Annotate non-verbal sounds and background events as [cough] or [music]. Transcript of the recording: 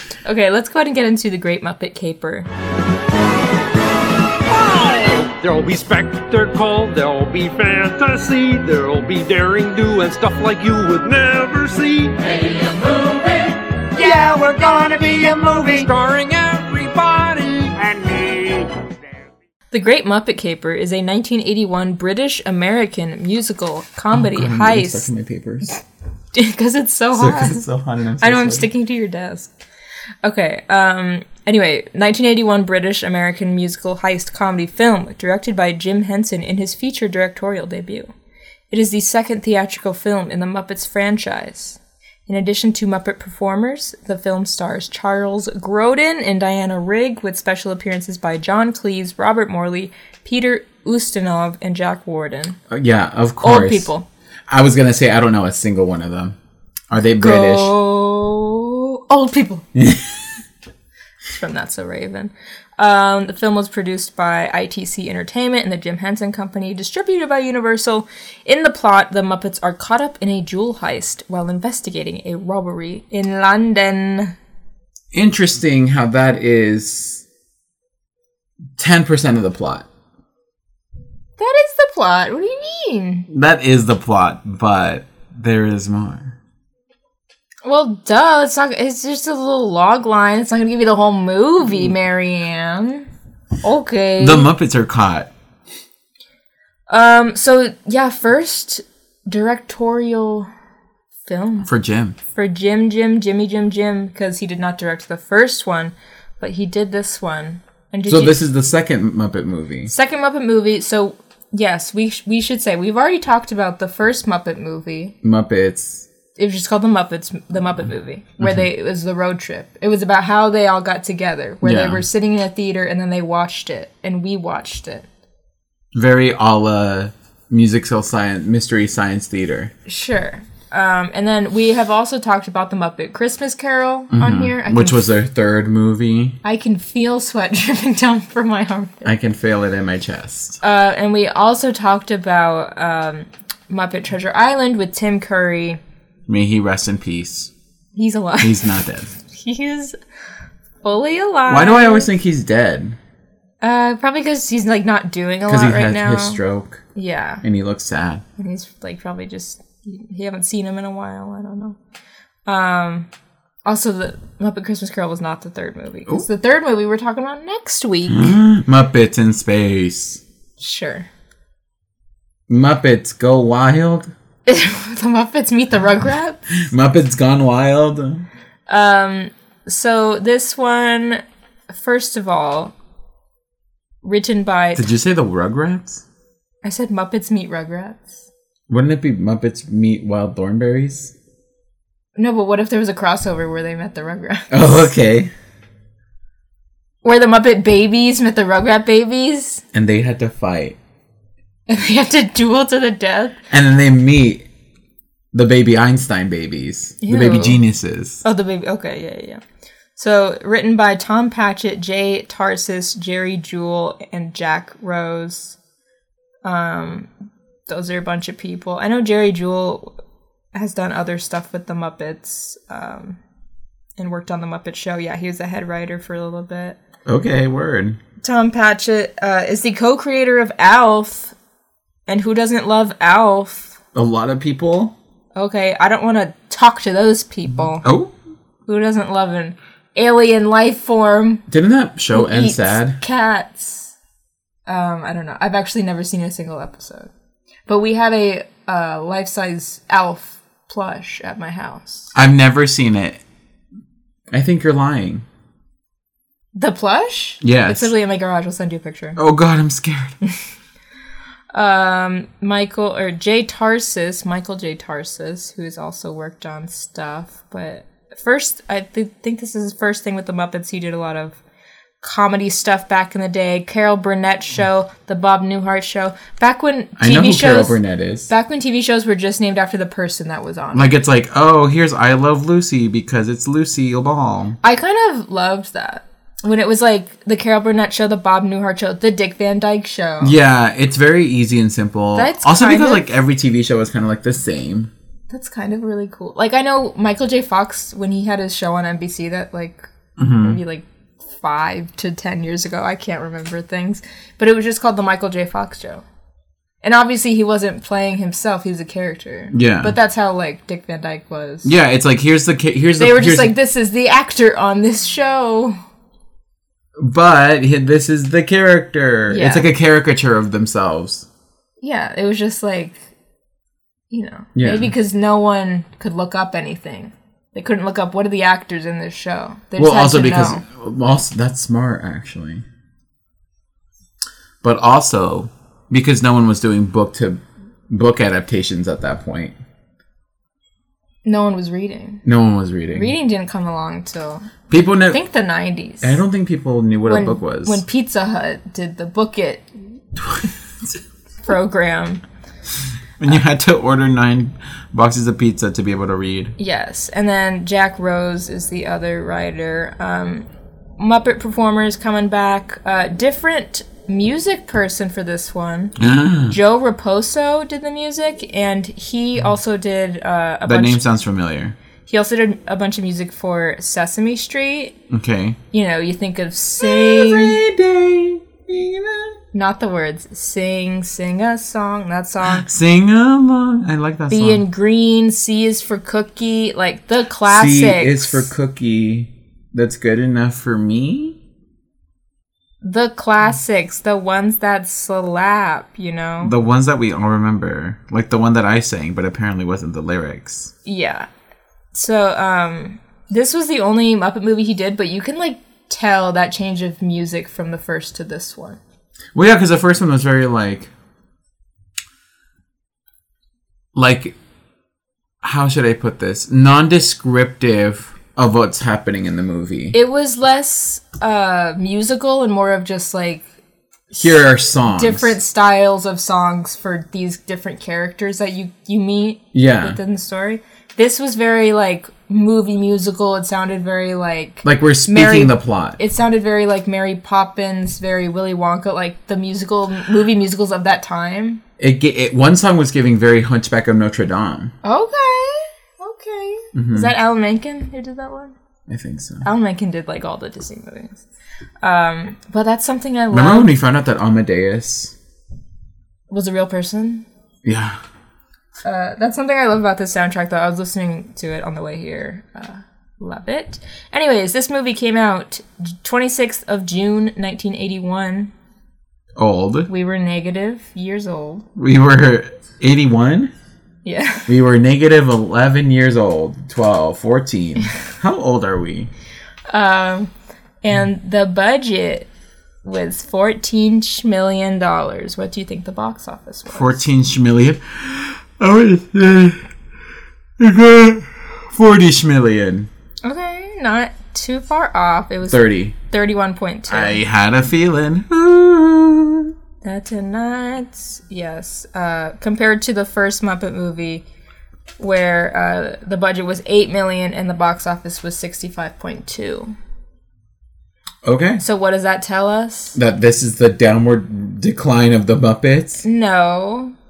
In- okay, let's go ahead and get into the Great Muppet Caper. There'll be spectacle, there'll be fantasy, there'll be daring do and stuff like you would never see. Yeah, we're gonna be a movie starring everybody and me. The Great Muppet Caper is a 1981 British American musical comedy [laughs] heist my papers. because it's so hot. [laughs] Because it's so hot and I'm so I know I'm sweaty. sticking to your desk. Okay. Um. Anyway, 1981 British American musical heist comedy film directed by Jim Henson in his feature directorial debut. It is the second theatrical film in the Muppets franchise. In addition to Muppet performers, the film stars Charles Grodin and Diana Rigg, with special appearances by John Cleese, Robert Morley, Peter Ustinov, and Jack Warden. Uh, yeah, of course. Old people. I was gonna say I don't know a single one of them. Are they British? Go old [laughs] people. It's from That's So Raven. Um, the film was produced by ITC Entertainment and the Jim Henson Company, distributed by Universal. In the plot, the Muppets are caught up in a jewel heist while investigating a robbery in London. Interesting how that is ten percent of the plot. That is the plot. What do you mean? That is the plot, but there is more. Well, duh. It's not. It's just a little log line. It's not gonna give you the whole movie, Marianne. Okay. The Muppets are caught. um. So yeah, first directorial film For Jim. for Jim, Jim, Jimmy, Jim, Jim, because he did not direct the first one, but he did this one. And did So you- this is the second Muppet movie. Second Muppet movie. So yes, we sh- we should say we've already talked about the first Muppet movie. Muppets. It was just called the Muppets, the Muppet movie, where Mm-hmm. they it was the road trip. It was about how they all got together, where Yeah. they were sitting in a theater and then they watched it, and we watched it. Very a la musical science mystery science theater. Sure. Um, and then we have also talked about the Muppet Christmas Carol on here, I Mm-hmm. Which can, was their third movie. I can feel sweat [laughs] dripping down from my armpit. I can feel it in my chest. Uh, and we also talked about um, Muppet Treasure Island with Tim Curry. May he rest in peace. He's alive. [laughs] He's not dead. He's fully alive. Why do I always think he's dead? Uh, probably because he's like not doing a lot Because he right had now. his stroke Yeah, and he looks sad. [gasps] and he's like probably just he haven't seen him in a while. I don't know. Um, also the Muppet Christmas Carol was not the third movie. 'cause the third movie we're talking about next week. Hmm. Muppets in space. Sure. [laughs] Muppets go wild. the Muppets meet the Rugrats. Muppets gone wild. Um, so this one, first of all, written by Did you say the Rugrats? I said Muppets meet Rugrats. Wouldn't it be Muppets meet Wild Thornberries? No, but what if there was a crossover where they met the Rugrats? Oh, okay. where the Muppet babies met the Rugrat babies, [laughs] And they had to fight. and they had to duel to the death. And then they meet the baby Einstein babies, the baby Ew. geniuses. Oh, the baby. Okay, yeah, yeah, yeah. So written by Tom Patchett, Jay Tarsis, Jerry Jewell, and Jack Rose. Um, those are a bunch of people. I know Jerry Jewell has done other stuff with the Muppets. Um. And worked on the Muppet Show. Yeah, he was a head writer for a little bit. Okay, word. Tom Patchett uh, is the co-creator of Alf, and who doesn't love Alf? A lot of people. Okay, I don't want to talk to those people. Oh, Who doesn't love an alien life form? didn't that show end eats sad? Cats. Um, I don't know. I've actually never seen a single episode. But we had a uh, life size elf plush at my house. I've never seen it. I think you're lying. The plush? Yes. It's literally in my garage. I'll send you a picture. Oh God, I'm scared. Um, Michael or Jay Tarsis, Michael J. Tarsis, who has also worked on stuff, but first, I th- think this is his first thing with the Muppets. He did a lot of comedy stuff back in the day. Carol Burnett show, the Bob Newhart show, back when TV Mm. I know who Carol shows, Burnett is. back when TV shows were just named after the person that was on. it. like it's like, oh, here's I Love Lucy because it's Lucy Ball. I kind of loved that when it was like the Carol Burnett show, the Bob Newhart show, the Dick Van Dyke show. Yeah, it's very easy and simple. That's also kind because of- like every TV show is kind of like the same. That's kind of really cool. Like I know Michael J. Fox when he had his show on NBC that like Mm-hmm. maybe like five to ten years ago. I can't remember things, but it was just called the Michael J. Fox Show. And obviously he wasn't playing himself; he was a character. Yeah. But that's how like Dick Van Dyke was. Yeah, it's like here's the ki- here's They the, were just here's- like, "This is the actor on this show." but he- this is the character. Yeah. It's like a caricature of themselves. Yeah, it was just like, you know, Yeah. maybe because no one could look up anything. They couldn't look up what are the actors in this show. They just Well, had also to because know. also that's smart actually. But also because no one was doing book to book adaptations at that point. no one was reading. No one was reading. Reading didn't come along till People I never. think the nineties. I don't think people knew what a book was. when Pizza Hut did the Book It [laughs] program. When you had to order nine boxes of pizza to be able to read. Yes, and then Jack Rose is the other writer. Um, Muppet performers coming back. Uh, different music person for this one. Ah. Joe Raposo did the music, and he also did uh, a That bunch. name sounds familiar. he also did a bunch of music for Sesame Street. Okay. You know, you think of sing, not the words, sing, sing a song, that song. Ah, Sing along. I like that B song. in green, C is for cookie, like the classics. C is for cookie. That's good enough for me. the classics, the ones that slap, you know? The ones that we all remember, like the one that I sang, but apparently wasn't the lyrics. yeah. So, um, this was the only Muppet movie he did, but you can, like, tell that change of music from the first to this one. Well, yeah, because the first one was very like, like, how should I put this? Non-descriptive of what's happening in the movie. It was less, uh, musical and more of just, like, Here are songs. different styles of songs for these different characters that you, you meet Yeah. within the story. This was very, like, movie musical. It sounded very, like, Like we're speaking Mary- the plot. it sounded very like Mary Poppins, very Willy Wonka, like the musical movie musicals of that time. It, ge- it one song was giving very Hunchback of Notre Dame. Okay, okay. Mm-hmm. Is that Alan Menken who did that one? I think so. Alan Menken did like all the Disney movies. Um, but that's something I Remember love. when we found out that Amadeus? Was a real person. Yeah. Uh, that's something I love about this soundtrack. Though I was listening to it on the way here. Uh, love it. Anyways, this movie came out 26th of June 1981. Old. We were negative years old. We were 81. Yeah. [laughs] We were negative 11 years old. [laughs] 12, 14. How old are we? Um, and the budget was fourteen million dollars. What do you think the box office was? 14 schmillion. I would say we got 40 schmillion. Okay, not too far off. It was 30. thirty-one point two. I had a feeling. [laughs] Ooh. That tonight, yes. Uh, compared to the first Muppet movie, where uh, the budget was eight million and the box office was sixty-five point two. Okay. So what does that tell us? That this is the downward decline of the Muppets. No,